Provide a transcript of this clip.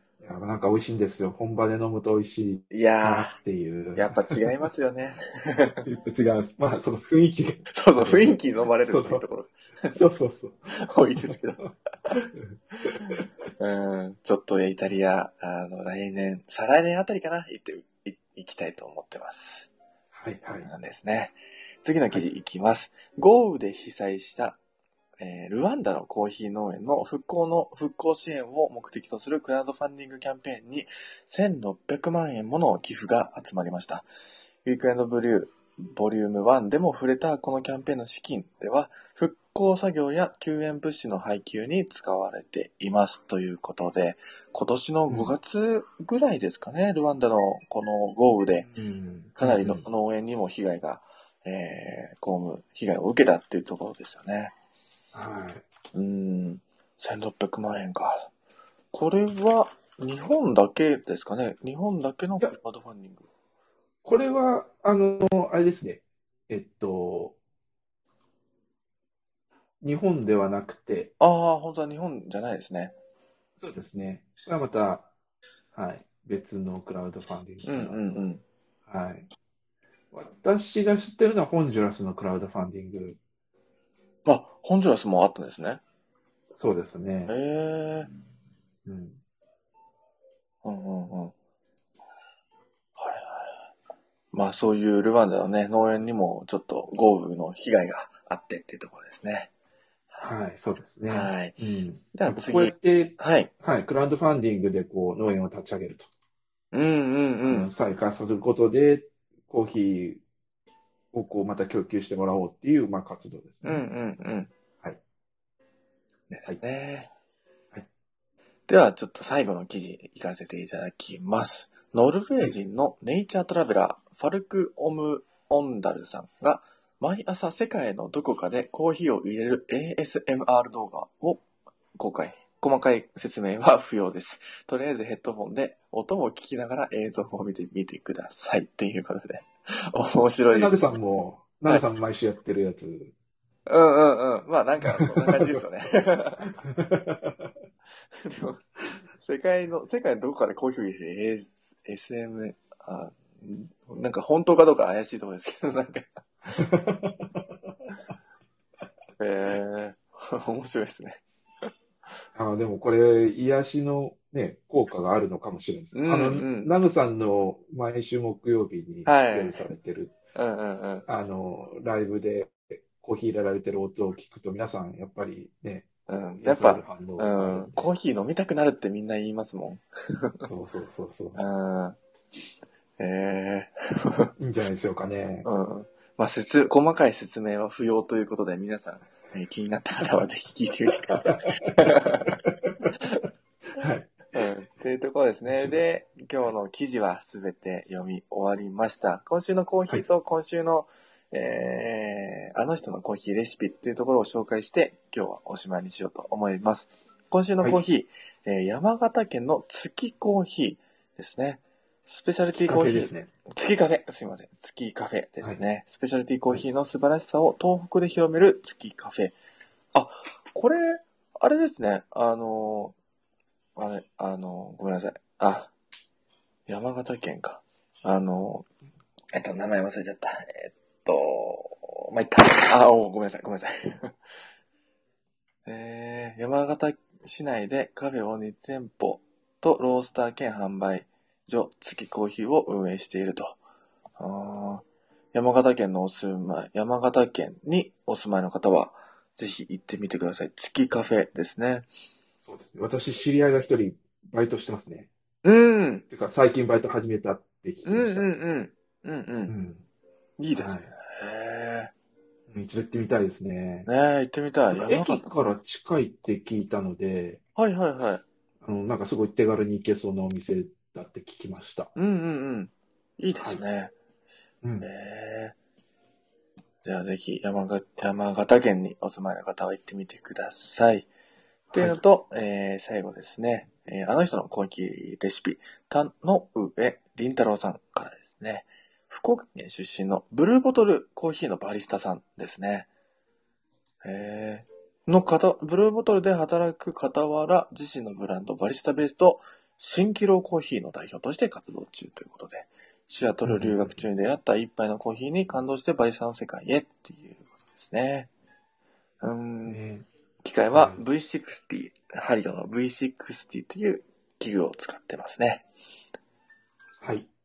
やなんか美味しいんですよ。本場で飲むと美味しいいなやっていう。ー、やっぱ違いますよね。 違います。まあ、その雰囲気が。 そうそう、雰囲気に飲まれるっていうところそうそうそう。 多いですけど。うん、ちょっとイタリア、あの、来年、再来年あたりかな、行って、い行きたいと思ってます。はいはい。なんですね。次の記事いきます。豪雨で被災した、えールワンダのコーヒー農園の復興の復興支援を目的とするクラウドファンディングキャンペーンに1600万円もの寄付が集まりました。ウィークエンドブリューボリューム1でも触れたこのキャンペーンの資金では復興作業や救援物資の配給に使われていますということで今年の5月ぐらいですかね、ルワンダのこの豪雨でうんかなりの、うん農園にも被害が、えー、公務、被害を受けたっていうところですよね。はい。うーん、1600万円か。これは、日本だけですかね日本だけのクラウドファンディング。これは、あの、あれですね。えっと、日本ではなくて、ああ、本当は日本じゃないですね。そうですね。これはまた、はい。別のクラウドファンディングうんかな。うんうん。はい。私が知ってるのはホンジュラスのクラウドファンディング。あ、ホンジュラスもあったんですね。そうですねええ。ー。うん。うんうんうん。はいはい。まあそういうルワンダのね、農園にもちょっと豪雨の被害があってっていうところですね。はい、そうですね。はい。うん。ではこう次やっ。て、はい。はい、クラウドファンディングでこう農園を立ち上げると。うんうんうあのん。再開させることで、コーヒーをこうまた供給してもらおうっていう、まあ、活動ですうんね。うんうん。はい。ですね。はいでは、ちょっと最後の記事行かせていただきます。ノルウェー人のネイチャートラベラー、ファルク・オム・オンダルさんが、毎朝世界のどこかでコーヒーを入れる ASMR 動画を公開。細かい説明は不要です。とりあえずヘッドホンで音も聞きながら映像を見てみてください。っていうことで。面白いなでべすさ。んも、なべさんも毎週やってるや つ。うんうんうん。まあなんか、そんな感じですよね。 でも世界の、世界のどこかでコーヒーを入れる AS SM、あ、んなんか本当かどうか怪しいところですけど、なんか。えー、面白いですね。あのでもこれ、癒しの、ね、効果があるのかもしれないです。うんあの、うんナムさんの毎週木曜日にはい用意されてる、うんうんうん。あの、ライブでコーヒー入れられてる音を聞くと、皆さん、やっぱりね、うん、や癒っされるぱ、反応うがあん、コーヒー飲みたくなるってみんな言いますもん。る。そうそうそうそう。うん。えいいんじゃないでしょうかねー、。うん。まあ、説、細かい説明は不要ということで、皆さん、えー気になった方はぜひ聞いてみてください。はい。うんというところですね。で、今日の記事はすべて読み終わりました。今週のコーヒーと今週の、えー、あの人のコーヒーレシピっていうところを紹介して、今日はおしまいにしようと思います。今週のコーヒー、えー山形県の月コーヒーですね。スペシャルティーコーヒー。ね。月カフェ、すいません。月カフェですね。スペシャルティーコーヒーの素晴らしさを東北で広める月カフェ。あ、これ、あれですね。あのー、あれ、あのー、ごめんなさい。あ、山形県か。あのー、えっと、名前忘れちゃった。えっと、まあ、いっか。あ、おごめんなさい、ごめんなさい。 えー、山形市内でカフェを2店舗とロースター兼販売所月コーヒーを運営していると。あー山形県のお住まい、山形県にお住まいの方は、ぜひ行ってみてください。月カフェですね。そうですね。私、知り合いが一人バイトしてますね。うん。てか、最近バイト始めたって聞きうんまうしんた。うん。うんう。うんんいいですね。へうん一度行ってみたいですね。え。ねえ、行ってみたい。やばかっ駅た。から近いって聞いたので、はいはいはい。あの、なんかすごい手軽に行けそうなお店だって聞きました。うんうんうん。いいですね。うんへ。え。じゃあぜひ山が、山形県にお住まいの方は行ってみてください。っていうのと、えー、最後ですね。えー、あの人の攻撃レシピ、田の上林太郎さんからですね。福岡県出身のブルーボトルコーヒーのバリスタさんですね。えー、の方、ブルーボトルで働く傍ら、自身のブランドバリスタベースと、新キロコーヒーの代表として活動中ということで、シアトル留学中に出会った一杯のコーヒーに感動してバリスタの世界へっていうことですね。うーん、ね機械はうん V60、ハリオの V60 という器具を使ってますね。はい。